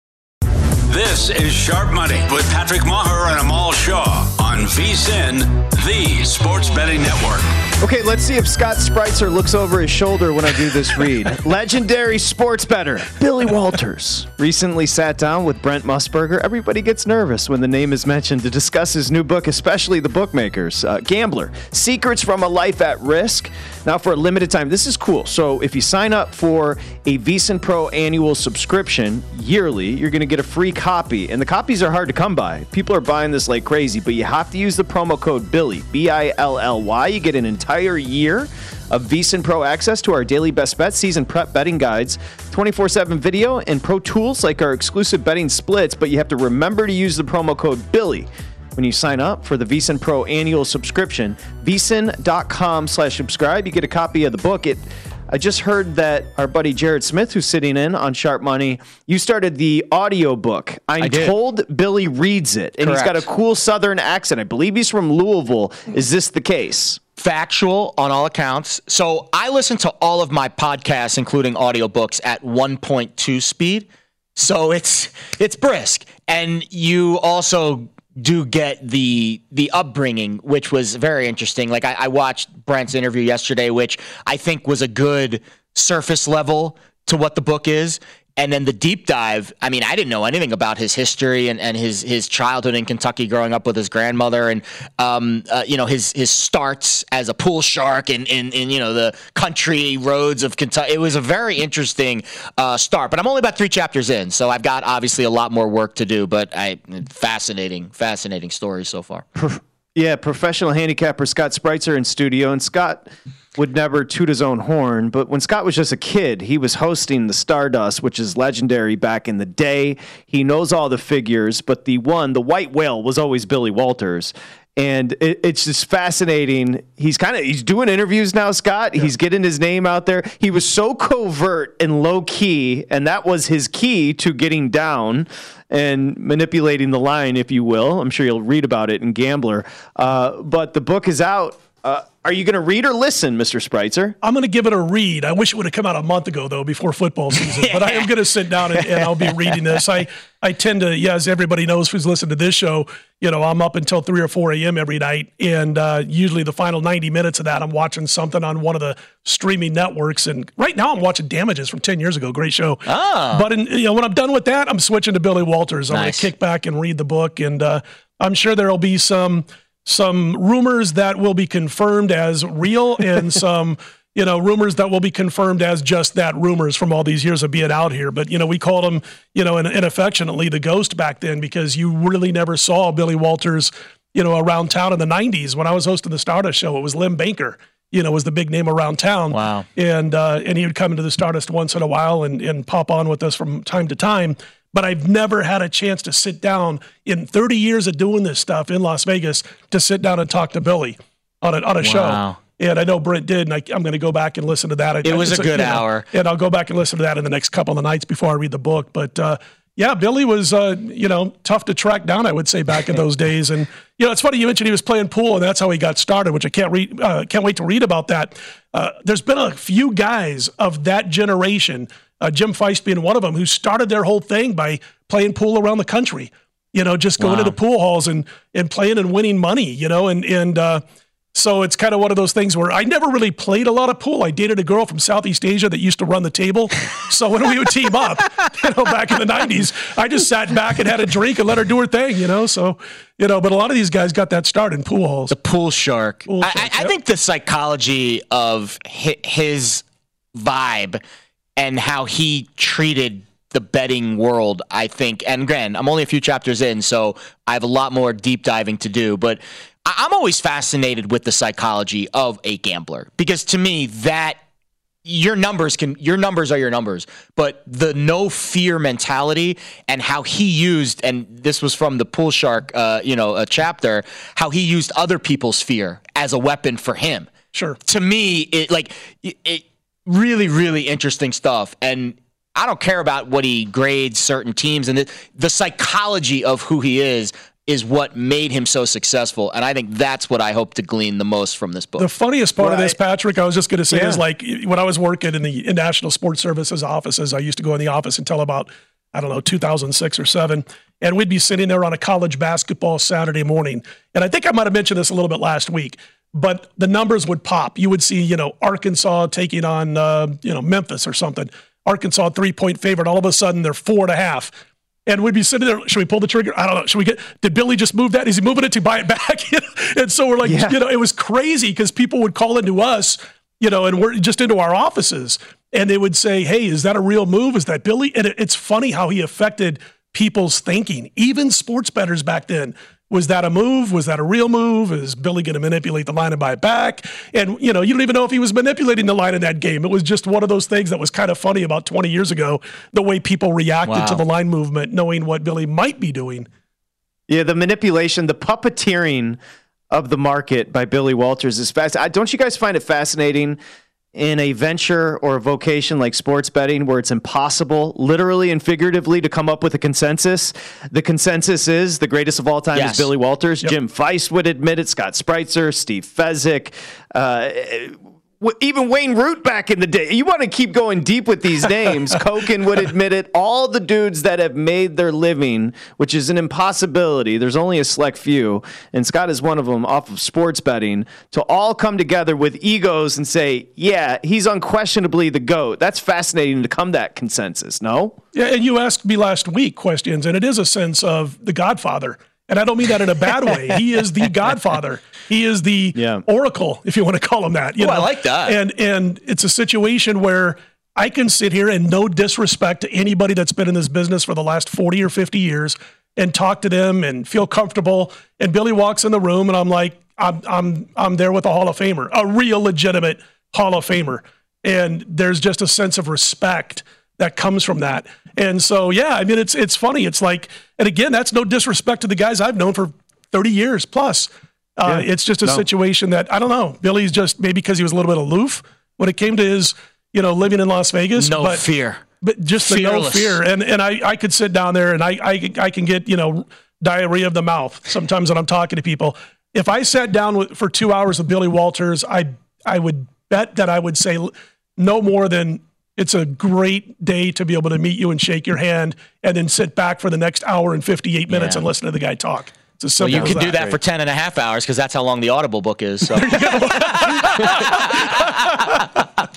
This is Sharp Money with Patrick Meagher and Amal Shaw on VSIN, the Sports Betting Network. Okay, let's see if Scott Spreitzer looks over his shoulder when I do this read. Legendary sports better Billy Walters recently sat down with Brent Musburger. Everybody gets nervous when the name is mentioned to discuss his new book, especially the bookmakers. Uh, Gambler Secrets from a Life at Risk. Now, for a limited time, this is cool. So, if you sign up for a VSIN Pro annual subscription yearly, you're going to get a free copy. And the copies are hard to come by. People are buying this like crazy, but you have to use the promo code Billy, B I L L Y. You get an entire year of VSIN Pro access to our daily best bets, season prep betting guides, 24 7 video, and pro tools like our exclusive betting splits. But you have to remember to use the promo code Billy when you sign up for the VSIN Pro annual subscription. VSIN.com slash subscribe. You get a copy of the book. It I just heard that our buddy Jared Smith, who's sitting in on Sharp Money, you started the audio book. I'm I told Billy reads it, and he's got a cool Southern accent. I believe he's from Louisville. Is this the case? factual on all accounts. So I listen to all of my podcasts, including audiobooks, at 1.2 speed. So it's it's brisk, and you also do get the the upbringing, which was very interesting. Like I, I watched Brent's interview yesterday, which I think was a good surface level to what the book is. And then the deep dive, I mean, I didn't know anything about his history and, and his his childhood in Kentucky growing up with his grandmother and um, uh, you know his his starts as a pool shark in, in, in you know the country roads of Kentucky. It was a very interesting uh, start, but I'm only about three chapters in, so I've got obviously a lot more work to do. But I fascinating, fascinating story so far. Yeah, professional handicapper Scott Spreitzer in studio, and Scott would never toot his own horn. But when Scott was just a kid, he was hosting the Stardust, which is legendary back in the day. He knows all the figures, but the one, the white whale, was always Billy Walters. And it, it's just fascinating. He's kind of he's doing interviews now, Scott. He's getting his name out there. He was so covert and low key, and that was his key to getting down and manipulating the line, if you will. I'm sure you'll read about it in Gambler. Uh, but the book is out. Uh, are you going to read or listen, Mr. Spreitzer? I'm going to give it a read. I wish it would have come out a month ago, though, before football season. but I am going to sit down and, and I'll be reading this. I, I tend to, yeah, as everybody knows who's listened to this show, you know, I'm up until 3 or 4 a.m. every night. And uh, usually the final 90 minutes of that, I'm watching something on one of the streaming networks. And right now I'm watching Damages from 10 years ago. Great show. Ah. But in, you know, when I'm done with that, I'm switching to Billy Walters. I'm going to kick back and read the book. And uh, I'm sure there will be some some rumors that will be confirmed as real and some you know rumors that will be confirmed as just that rumors from all these years of being out here. But you know we called him you know and, and affectionately the ghost back then because you really never saw billy walters you know around town in the 90s when i was hosting the stardust show it was Lem Banker you know was the big name around town. Wow. and uh, and he would come into the stardust once in a while and, and pop on with us from time to time but I've never had a chance to sit down in 30 years of doing this stuff in Las Vegas to sit down and talk to Billy on a, on a show. Wow. And I know Brent did, and I, I'm going to go back and listen to that. I- It was a good you know, hour. and I'll go back and listen to that in the next couple of nights before I read the book. But uh, yeah, Billy was uh, you know tough to track down. I would say back in those days, and you know it's funny you mentioned he was playing pool, and that's how he got started, which I can't read, uh, can't wait to read about that. Uh, there's been a few guys of that generation, uh, Jim Feist being one of them, who started their whole thing by playing pool around the country. You know, just going Wow. to the pool halls and and playing and winning money. You know, and and uh, So it's kind of one of those things where I never really played a lot of pool. I dated a girl from Southeast Asia that used to run the table. So when we would team up, you know, back in the 90s, I just sat back and had a drink and let her do her thing, you know. So, you know, but a lot of these guys got that start in pool halls. The pool shark. Pool I, shark, I, I yep. think the psychology of his vibe and how he treated the betting world, I think, and again, I'm only a few chapters in, so I have a lot more deep diving to do, but I'm always fascinated with the psychology of a gambler because to me, that your numbers can your numbers are your numbers but the no fear mentality and how he used and this was from the pool shark uh, you know a chapter how he used other people's fear as a weapon for him Sure. to me it like it, it really really interesting stuff and i don't care about what he grades certain teams and the, the psychology of who he is is what made him so successful and i think that's what i hope to glean the most from this book The funniest part of this, Patrick, I was just going to say Yeah. is like when I was working in the in National Sports Services offices, I used to go in the office until about, I don't know, 2006 or seven. And we'd be sitting there on a college basketball Saturday morning. And I think I might have mentioned this a little bit last week, but the numbers would pop. You would see, you know, Arkansas taking on, uh, you know, Memphis or something. Arkansas three point favorite. All of a sudden they're four and a half. And we'd be sitting there. Should we pull the trigger? I don't know. Should we get? Did Billy just move that? Is he moving it to buy it back? and so we're like, Yeah. you know, it was crazy because people would call into us, you know, and we're just into our offices, and they would say, "Hey, is that a real move? Is that Billy?" And it, it's funny how he affected people's thinking, even sports bettors back then. Was that a move? Was that a real move? Is Billy going to manipulate the line and buy it back? And you know, you don't even know if he was manipulating the line in that game. It was just one of those things that was kind of funny about 20 years ago, the way people reacted to the line movement, knowing what Billy might be doing. Yeah, the manipulation, the puppeteering of the market by Billy Walters is fast. I, don't you guys find it fascinating in a venture or a vocation like sports betting where it's impossible, literally and figuratively, to come up with a consensus? The consensus is the greatest of all time Yes. is Billy Walters. Jim Feist would admit it. Scott Spreitzer, Steve Fezzik. Uh, even Wayne Root back in the day. You want to keep going deep with these names. Koken would admit it. All the dudes that have made their living, which is an impossibility. There's only a select few, and Scott is one of them off of sports betting, to all come together with egos and say, yeah, he's unquestionably the GOAT. That's fascinating to come to that consensus, no? Yeah, and you asked me last week questions, and it is a sense of the Godfather. And I don't mean that in a bad way. He is the Godfather. He is the Yeah. Oracle, if you want to call him that. You oh, know, I like that. And and it's a situation where I can sit here and no disrespect to anybody that's been in this business for the last 40 or 50 years and talk to them and feel comfortable. And Billy walks in the room and I'm like, I'm I'm I'm there with a Hall of Famer, a real legitimate Hall of Famer. And there's just a sense of respect that comes from that. And so, yeah, I mean, it's it's funny. It's like, and again, that's no disrespect to the guys I've known for 30 years plus. Uh, It's just a No. situation that I don't know. Billy's just maybe because he was a little bit aloof when it came to his, you know, living in Las Vegas. no but, fear but just the no fear. And and I I could sit down there and I I I can get you know diarrhea of the mouth sometimes when I'm talking to people. If I sat down with, for two hours with Billy Walters, I I would bet that I would say no more than it's a great day to be able to meet you and shake your hand and then sit back for the next hour and 58 minutes Yeah. and listen to the guy talk. As well you can do that for 10 and a half hours because that's how long the audible book is so